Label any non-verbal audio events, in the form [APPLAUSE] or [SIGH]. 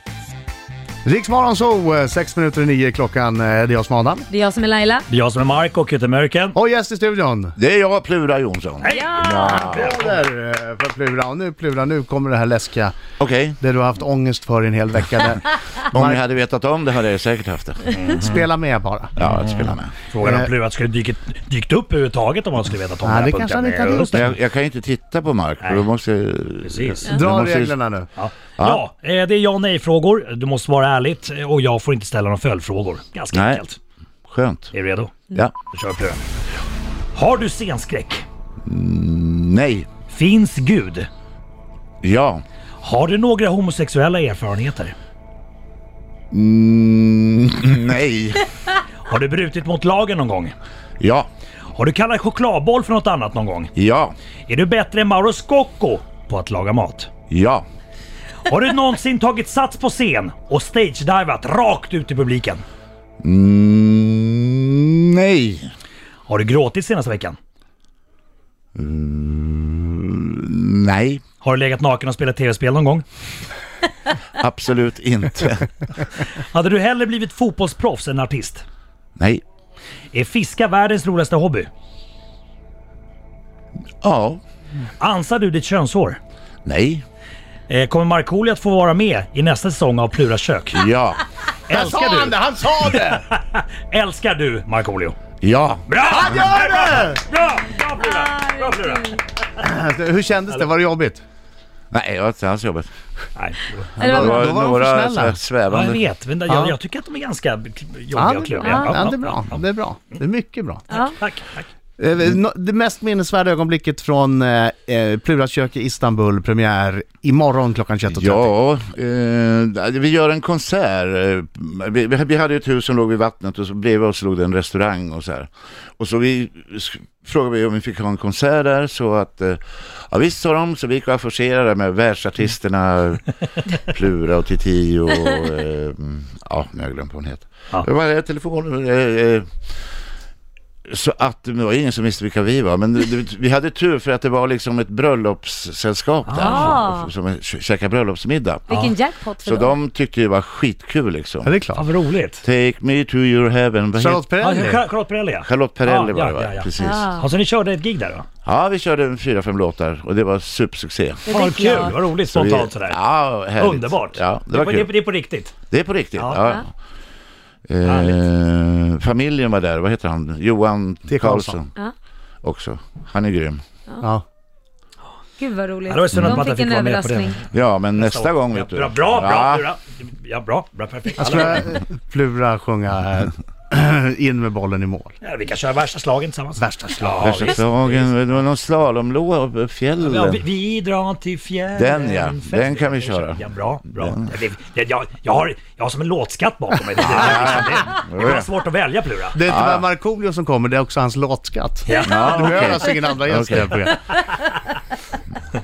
Riksmorgon så, eh, sex minuter i nio klockan. eh, Det är jag som är Adam. Det är jag som är Laila. Det är jag som är Mark och Kutte Mörken. Och gäst i studion. Det är jag, Plura Jonsson. Ja! Applåder eh, för Plura. Och nu Plura, nu kommer det här läskiga. Okej, Det du har haft ångest för i en hel vecka. Där. om ni hade vetat om det hade jag säkert haft det. Spela med bara. Ja, att spela med. Frågan om Eh. Plurat skulle dykt, dykt upp överhuvudtaget om han skulle vetat om Nej, den här det kanske han punkten. inte hade gjort. Men Jag, jag kan ju inte titta på Mark, för då måste jag... Precis. då Dra måste jag- reglerna nu. Ja, ja eh, det är ja och nej-frågor. Du måste vara ärligt eh, och jag får inte ställa några följdfrågor. Ganska Nej. enkelt. Skönt. Är du redo? Ja. Då kör vi Plura. Har du scenskräck? Nej. Finns Gud? Ja. [LAUGHS] Har du några homosexuella erfarenheter? Mm, nej. Har du brutit mot lagen någon gång? Ja. Har du kallat chokladboll för något annat någon gång? Ja. Är du bättre än Mauro Scocco på att laga mat? Ja. Har du någonsin tagit sats på scen och stage-divat rakt ut i publiken? Mm, nej. Har du gråtit senaste veckan? Nej. Har du legat naken och spelat tv-spel någon gång? [LAUGHS] Absolut inte. Hade du hellre blivit fotbollsproffs än artist? Nej. Är fiska världens roligaste hobby? Ja. Ansar du ditt könshår? Nej. Eh, kommer Markoolio att få vara med i nästa säsong av Pluras kök? Ja. Älskar Sa han det? du, Han sa det! älskar du Markoolio? Ja. Bra! Han gör det! Bra! Bra Plura! Bra Plura! Hur kändes det? Var det jobbigt? Nej, jag har inte alls jobbat. Nej, Det Det var bra. var Då var de för snälla. några så här Ja, jag svävande. vet, men jag, jag tycker att de är ganska jobbiga Ja, och det, ja, kluriga. Ja, ja, det är ja, bra. ja. Det är bra. Det är mycket bra. Ja. Tack, tack. Eh, nå- Det mest minnesvärda ögonblicket från eh, eh, Pluras kök i Istanbul, premiär imorgon klockan 21.30. Ja, eh, vi gör en konsert. Eh, Vi, vi vi hade ju ett hus som låg vid vattnet och så bredvid oss låg det en restaurang och så här. Och så vi, sk- frågade vi om vi fick ha en konsert där så att, eh, ja visst sa de, så vi gick och affischerade med världsartisterna Plura och Titi och, eh, ja nu har jag glömt vad hon heter. Ja. Det var det, telefon, eh, eh, så att det var ingen som visste vilka vi var, men det- vi hade tur för att det var liksom ett bröllopssällskap där Ah. som, som käkade bröllopsmiddag. Vilken jackpot för Så dem. de tyckte det var skitkul Ja, liksom. det är Fan klart. vad roligt. Take me to your heaven. Vad heter- Charlotte Ja, Perrelli. Char- Charlotte Perrelli ja. Charlotte Perrelli Ja, var det ja, va? ja, ja. Precis. Ah. Ja, så ni körde ett gig där då? Ja, vi körde en fyra, fem låtar och det var supersuccé. Det är Fan vad kul, klart. vad roligt Så vi- spontant sådär. Ja, härligt. Underbart. Ja, det är var på- är på- kul. det är på riktigt. Det är på riktigt. Ja. Ja. Eh, familjen var där, vad heter han? Johan T. Karlsson. Karlsson. Ja. Också. Han är grym. Ja. Gud vad roligt. Ja, det var synd att man de inte fick en fick vara med på överraskning. det. Ja, men nästa, gång ja, vet du. Bra, bra, ja. bra, bra. Ja, bra, bra, perfekt. Jag skulle eh, Plura sjunga eh, [CLEARS THROAT] In med bollen i mål. Ja, vi kan köra värsta slagen tillsammans. Värsta slag. Ja, Värsta visst. slagen, det var någon slalomlåda uppe i fjällen. Ja, vi, vi drar till fjärden. Den, ja. Den kan vi köra. Ja, bra, bra. Ja, det, det, jag, jag, har, jag har som en låtskatt bakom mig. Det, det, det, det, det är bara svårt att välja Plura. Det är inte bara Markoolio som kommer, det är också hans låtskatt. Ja, Du behöver Ah, okej. alltså ingen andra gäst i Okej. det här programmet.